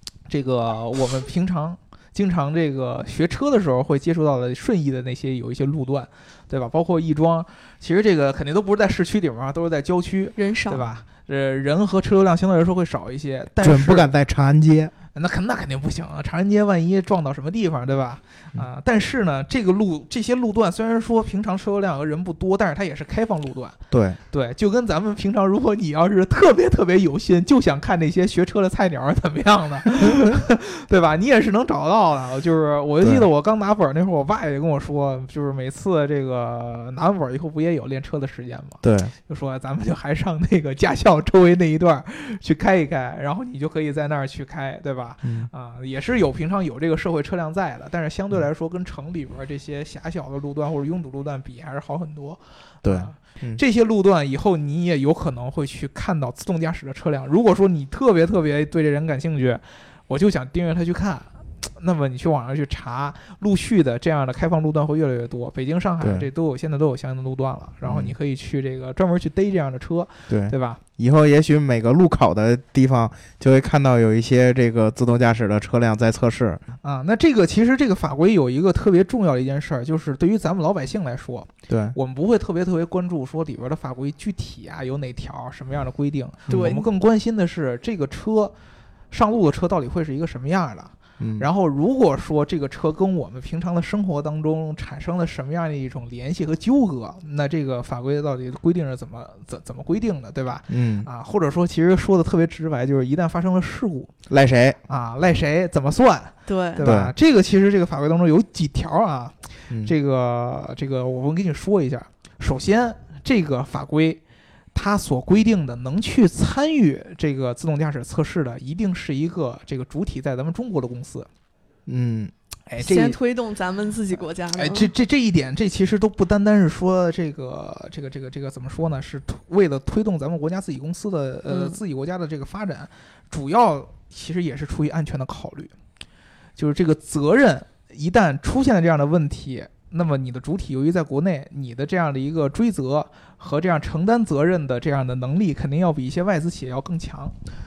这个我们平常经常这个学车的时候会接触到的顺义的那些有一些路段，对吧？包括亦庄，其实这个肯定都不是在市区里面啊，都是在郊区，人少对，吧？呃，人和车流量相对来说会少一些，但是准不敢在长安街。那肯那肯定不行啊！长安街万一撞到什么地方，对吧？嗯啊、但是呢，这个路这些路段虽然说平常车流量和人不多，但是它也是开放路段，对，对，就跟咱们平常，如果你要是特别特别有心，就想看那些学车的菜鸟是怎么 样的，对吧？你也是能找到的。就是我就记对得我刚拿本儿那会儿，我爸也跟我说，就是每次这个拿完本儿以后不也有练车的时间吗？对，啊就说咱们就还上那个驾校到周围那一段儿去开一开，然后你就可以在那儿去开，对吧？嗯啊、也是有平常有这个社会车辆在的，但是相对来说跟城里边儿这些狭小的路段或者拥堵路段比还是好很多。对啊嗯这些路段以后你也有可能会去看到自动驾驶的车辆。如果说你特别特别对这人感兴趣，我就想订阅它去看。那么你去网上去查，陆续的这样的开放路段会越来越多，北京、上海对这都有，现在都有相应的路段了。然后嗯你可以去这个专门去逮这样的车，对，对吧？以后也许每个路口的地方就会看到有一些这个自动驾驶的车辆在测试。啊，那这个其实这个法规有一个特别重要的一件事儿，就是对于咱们老百姓来说，对，我们不会特别特别关注说里边的法规具体啊有哪条什么样的规定，对嗯我们更关心的是这个车上路的车到底会是一个什么样的。嗯，然后如果说这个车跟我们平常的生活当中产生了什么样的一种联系和纠葛，那这个法规到底规定是怎么怎怎么规定的，对吧？嗯，啊，或者说其实说的特别直白，就是一旦发生了事故赖谁？啊，赖谁，怎么算，对对吧？这个其实这个法规当中有几条啊，嗯这个这个我们给你说一下。首先，这个法规它所规定的能去参与这个自动驾驶测试的，一定是一个这个主体在咱们中国的公司。嗯，哎，这先推动咱们自己国家的。嗯哎，这这这一点，这其实都不单单是说这个这个这个这个怎么说呢？是推为了推动咱们国家自己公司的呃、嗯自己国家的这个发展，主要其实也是出于安全的考虑，就是这个责任一旦出现了这样的问题。那么你的主体由于在国内，你的这样的一个追责和这样承担责任的这样的能力，肯定要比一些外资企业要更强，